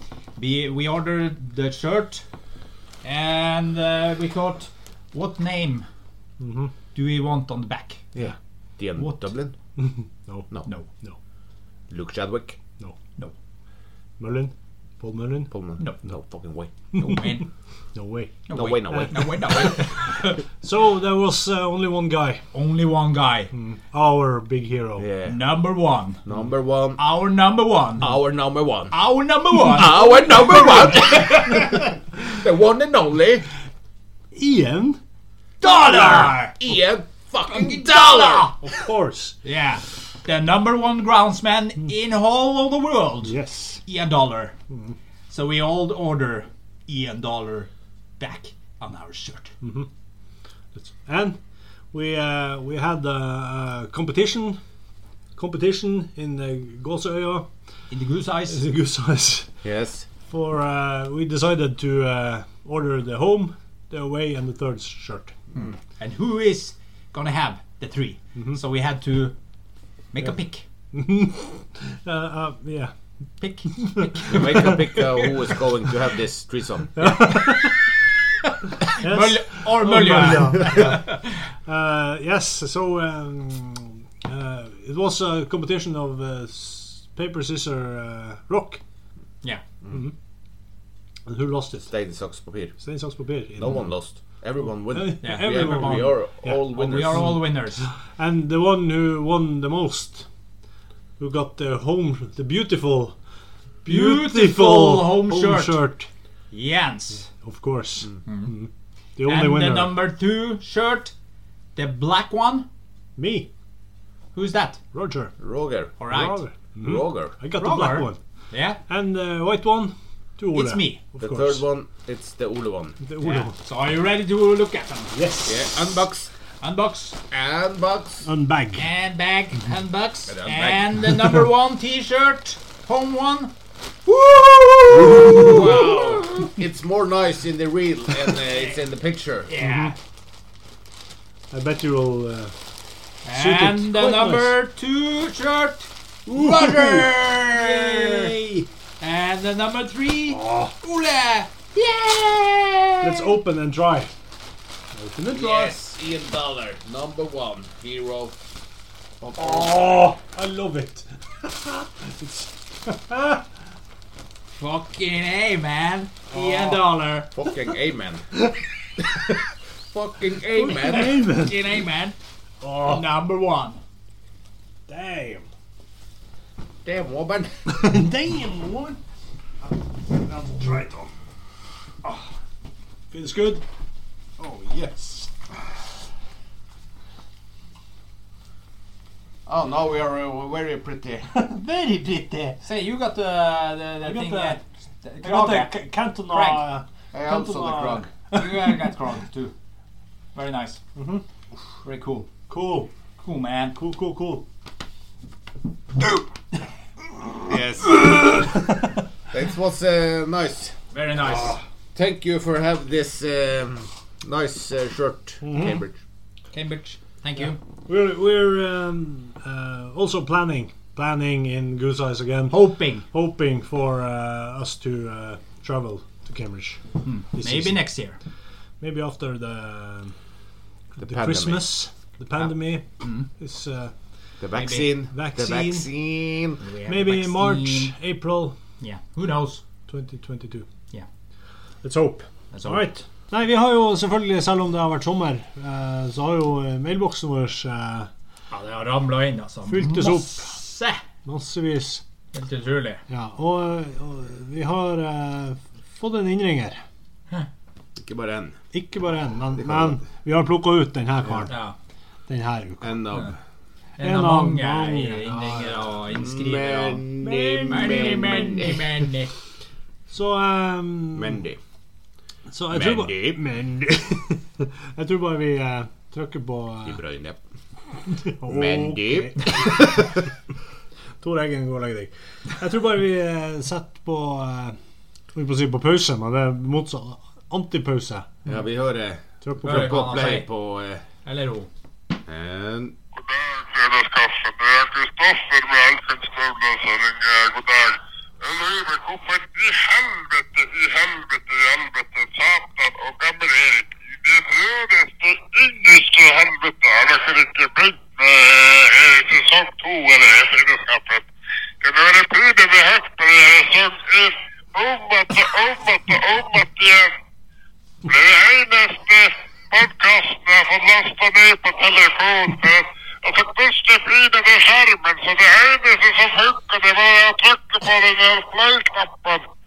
we we ordered the shirt, and uh, we thought, what name Mm-hmm. do we want on the back? Yeah. The end. What? Dublin. No. No. No, Luke Chadwick. Mullen. Paul Mullen. Pullman. No. No fucking way. no man, No way. no, No way, no way. no way, no way. So there was uh, only one guy. Only one guy, Mm. Our big hero. Yeah. number one. Uh, Number one. Our number one. Our number one. Our number one. Uh. Our number one. the one and only Ian. Dollar. Ian fucking Dollar. Of course. Yeah. The number one Mm. groundsman in whole of the world. yes. Ian E Dollar. So we all order Ian Dollar back on our shirt. And we uh, we had a, uh competition competition in the Gåsøya In the goose eyes. the Goose House. Yes. For uh, we decided to uh, order the home, the away, and the third shirt. And who is gonna have the 3 So we had to make a pick. Uh, uh, yeah. Pick. Make a pick uh, who is going to have this threesome. Yes. Mølle or Mølja. uh, yes. So um, uh, it was a competition of uh, s- paper, scissor, uh, rock, Yeah. and who lost it? Stein, socks, papir. Stein, saks, papir. No one lost. Everyone win. Yeah, Yeah, We are- everyone. we are Yeah. all Oh, We winners. are all winners. And the one who won the most, who got the home, the beautiful, beautiful, Beautiful home home, shirt. shirt. Jens. of course. Mm. Mhm. The only Mm-hmm. And winner, the number two shirt, the black one. me, Who's that? Roger. Roger. Mm-hmm. All right. Roger. Roger. I got Roger. the black one Yeah, and the white one. To Ole. it's me. of The course. third one, it's the Ole one. The Ole Yeah. one. So are you ready to look at them? Yes. Yeah, unbox. Unbox Unbox. Unbag. and bag, unbox And unbag. and the number one T-shirt, home one. Wow. it's more nice in the real and uh, it's in the picture. Yeah. I bet you will. Uh, Suited. And the Quite number two shirt, Roger. Yay! And the number three, Oh. Ole. Yay! Let's open and try. Open and try. Yes, Ian Dollar, number one hero of all. Oh, I love it. it's Fucking A, man. Ian Dollar. Fucking amen. Fucking amen. Amen. Fucking A, man. Oh, Number one. damn. Damn woman. damn, woman. That's right on. Oh, feels good. Oh, yes. Oh, now we are uh, very pretty. Very pretty. Say, you got the, the, the I got thing the- that. I got the C- Cantona. uh, Craig. I also the grog. you uh, got Krog too. Very nice. Mhm. Very cool. Cool, Cool, man. cool, cool, cool. Yes. that was uh, nice. Very nice. Thank you for have this um, nice uh, shirt, Mm-hmm. Cambridge. Cambridge, thank you. We're we're um, uh, also planning planning in Goose Eyes again, Hoping. hoping for uh, us to uh, travel to Cambridge. this Hmm. Maybe season. next year. maybe after the the, pandemic. Christmas, the pandemic Hmm. is uh, The vaccine. The Vaccine. vaccine. We have maybe vaccine. March, April, Yeah, who knows? 2022. Ja. Let's hope. That's All right. Nei, vi har jo selvfølgelig, selv om det har vært sommer, eh, så har jo eh, mailboksen vår eh, Ja, det har ramla inn, altså. Fyltes opp. Masse! massevis. Helt utrolig. Ja, og, og vi har eh, fått en innringer. Ikke bare en. Ikke bare én, men, kan- men vi har plukka ut denne karen Ja. denne uka. En av En, En av av mange mange, ja. innringere og innskrivere. Mandy. Many, many, many. Så um, Mandy. Så jeg tror, bare, Mandy. jeg tror bare vi eh, trykker på eh, I brøyne. ok. Mandy. Tor Eggen, gå og legg deg. Jeg tror bare vi eh, setter på eh, Jeg holdt på å si på pause, men det er motsatt. Antipause. Ja, vi hører Trykk på Hør. play. på play på eh, Eller hun. en God dag, fredagskaffen. Det er Kristoffer med Elkenstøvla som ringer. God dag. Jeg lurer meg hvorfor i helvete, i helvete, i helvete, Satan og gammel Erik i det rødeste, innerste helvete har dere ikke begynt med eh, eh, sesong to eller i Fredagskaffen. Det er pine med hekter sånn i sesong én. Om at og om at og om at igjen. Det er eneste podkasten jeg har fått lasta ned på telefon. for- Og så plutselig flyr det med skjermen, så det eneste som funka, det var å trykke på den der play-knappen.